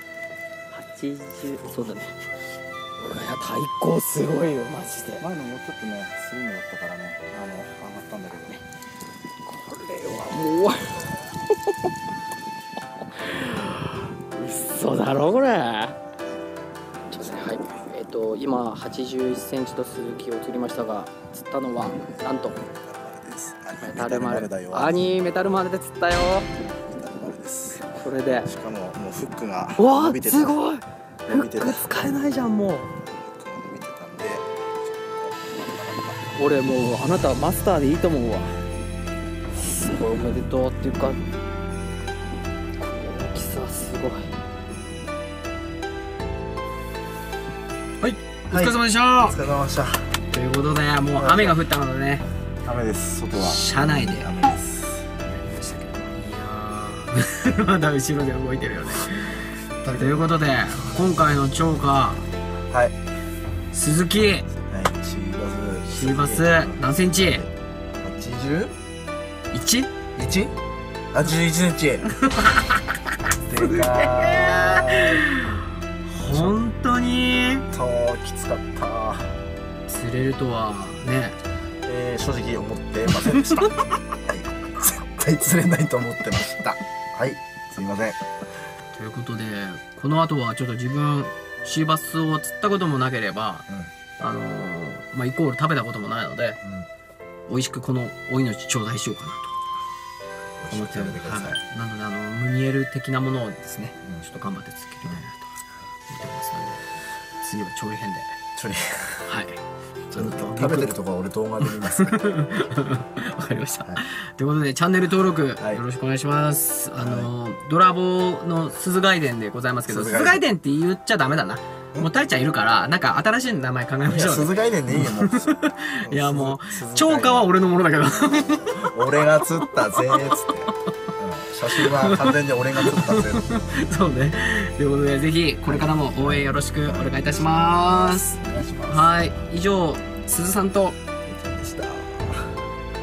80そうだね。いや太鼓すごいよマジで。前のもうちょっとねスリムだったからねあの上がったんだけどね。これはもう。嘘だろこれと今81センチと鈴木を釣りましたが釣ったのはなんとメタルマルだよ。兄メタルマルで釣ったよ。メタルマルです。これで。しかももうフックが伸びてた。すごい。フック使えないじゃんもう。俺もうあなたはマスターでいいと思うわ。すごいおめでとうっていうか大きさすごいおはい。疲れ様でした、お疲れ様でした。ということでもう雨が降ったのでね。雨です外は。車内で。雨です。やりましたけどいやーまだ後ろで動いてるよね。ということで今回の超過。はい。鈴木。はいシーバス。シーバス何センチ？81? 1? 81センチ。でかーきつかった。釣れるとはね。えー、正直思ってませんでした。はい。絶対釣れないと思ってました。はい。すいません。ということでこの後はちょっと自分シーバスを釣ったこともなければあのーまあイコール食べたこともないのでうん。うん美味しくこのお命頂戴しようかなと。思ってる食べてください、はい、なのであのムニエル的なものをですね、うん。ちょっと頑張ってつけたいなと思ってますので次は調理編で。ちょりはい。ちょっと食べてるとこは俺動画で見ます。ね わかりました、はい。ということでチャンネル登録はい。よろしくお願いします、あのドラボの鈴外伝でございますけど鈴外鈴外伝って言っちゃダメだな。もうたいちゃんいるからなんか新しい名前考えまいやしょうね。鈴概念でいいよ。もういやもう鈴超過は俺のものだけど。俺が釣ったぜーっつって、うん写真は完全に俺が釣ったぜ。そうね。ということでぜひこれからも応援よろしくお願いいたします。お願いします。はい。以上鈴さんと。でした。